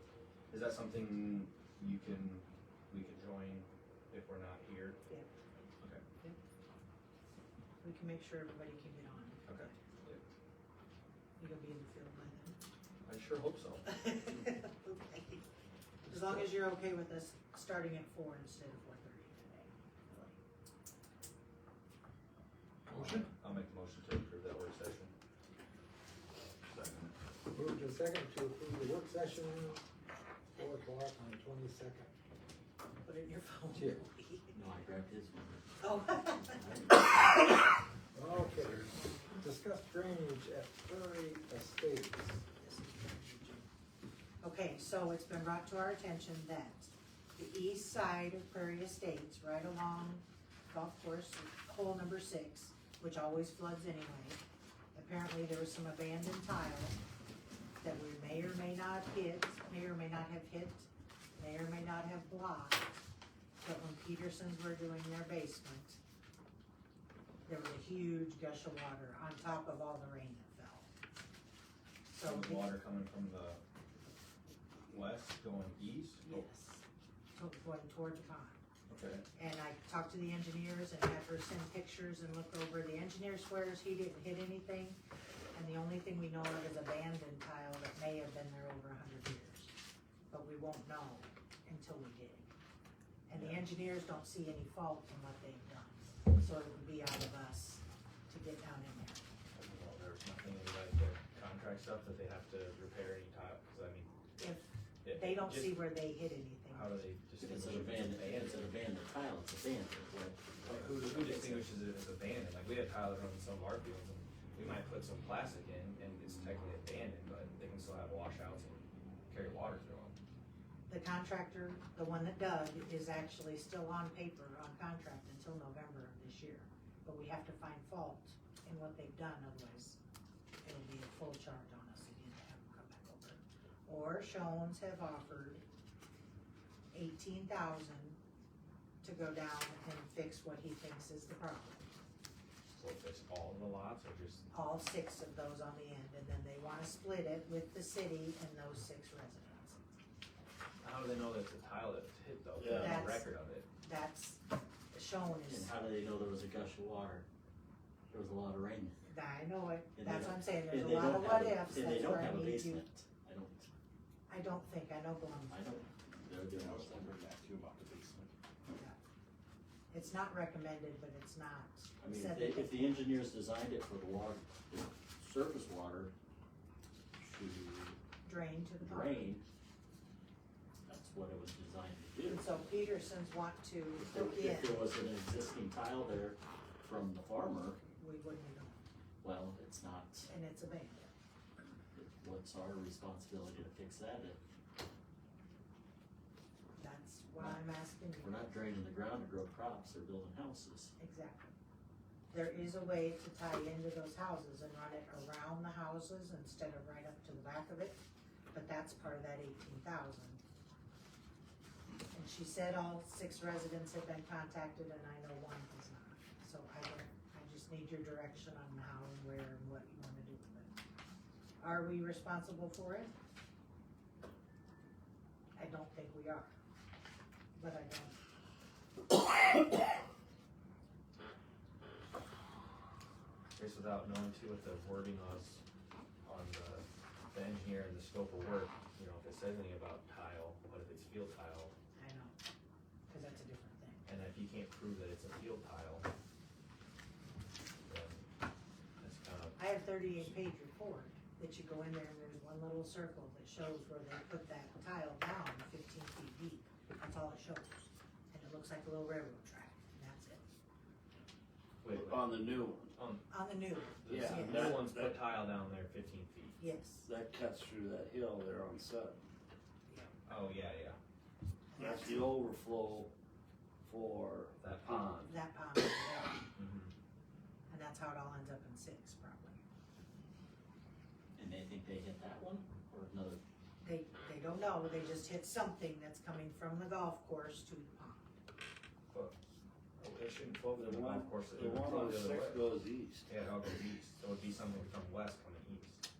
Is that something you can, we could join if we're not here? We can make sure everybody can get on. Okay. Yeah. You'll be in the field by then. I sure hope so. Okay. As long as you're okay with us starting at four instead of four thirty today. Motion? I'll make a motion to approve that work session. Moved and second to approve the work session, four o'clock on the twenty-second. Put it in your phone. Here. No, I grabbed his one. Oh. Okay, discuss drainage at Prairie Estates. Okay, so it's been brought to our attention that the east side of Prairie Estates, right along golf course, hole number six, which always floods anyway, apparently there was some abandoned tile that we may or may not hit, may or may not have hit, may or may not have blocked, but when Petersons were doing their basement, there was a huge gush of water on top of all the rain that fell. So. Some it- water coming from the west going east? Yes, to- going toward the pond. Okay. And I talked to the engineers and had her send pictures and look over. The engineer swears he didn't hit anything. And the only thing we know of is abandoned tile that may have been there over a hundred years. But we won't know until we dig. And the Yeah. engineers don't see any fault in what they've done. So it would be out of us to get down in there. Well, there's nothing in like their contract stuff that they have to repair any tile, cause I mean. If it- they don't just see where they hit anything. How do they If it's distinguish? an if it's abandoned, if it's an abandoned tile, it's abandoned, right? Like, who, who distinguishes it as abandoned? Like, we have tile that runs some of our fields, and we might put some plastic in, and it's technically abandoned, but they can still have washouts and carry water through them. The contractor, the one that dug, is actually still on paper, on contract until November of this year. But we have to find fault in what they've done, otherwise it'll be a full charge on us again to have them come back over. Or Shones have offered eighteen thousand to go down and fix what he thinks is the problem. So if it's all the lots, or just, All six of those on the end, and then they wanna split it with the city and those six residents. how do they know that it's a tile that's hit though? They don't Yeah. have a record of it. That's, Shones. And how do they know there was a gush of water? There was a lot of rain. I know it, And they that's what I'm saying, And there's a they lot don't of have what a- ifs, And they that's don't where have I a need you, basement. I don't, I don't think, I know Blum, I don't, they're Yeah, doing I all was that. wondering that too about the basement. it's not recommended, but it's not. I mean, said if, they- that- if the engineers designed it for the water, surface water to Drain to the pond. drain, that's what it was designed to do. And so Petersons want to If hook there, in, if there was an existing tile there from the farmer, we wouldn't know, well, it's not, and it's abandoned. what's our responsibility to fix that? If That's why I'm asking you, We're not draining the ground to grow crops or building houses. exactly. There is a way to tie into those houses and run it around the houses instead of right up to the back of it, but that's part of that eighteen thousand. And she said all six residents have been contacted and I know one has not, so I don't, I just need your direction on how and where and what you wanna do with it. Are we responsible for it? I don't think we are, but I don't. Just without knowing too what the wording was on the, the engineer and the scope of work, you know, if it says anything about tile, what if it's field tile? I know, cause that's a different thing. And if you can't prove that it's a field tile, then that's kind of, I have thirty-eight page report that you go in there and there's one little circle that shows where they put that tile down fifteen feet deep. That's all it shows. And it looks like a little railroad track and that's it. wait, wait, On the new one, On the new, the Uh, yeah, s- that- new ones put that- tile down there fifteen feet. yes. that cuts through that hill there on Sutton. Oh, yeah, yeah. That's the overflow for That pond. That pond over there. Mhm. And that's how it all ends up in six probably. And they think they hit that one or another. They, they don't know, they just hit something that's coming from the golf course to the pond. Oh, It shouldn't flow to The the one- golf course, it The would one flow on oh, the other six way. goes east. Yeah, it all goes east, so it'd be something from west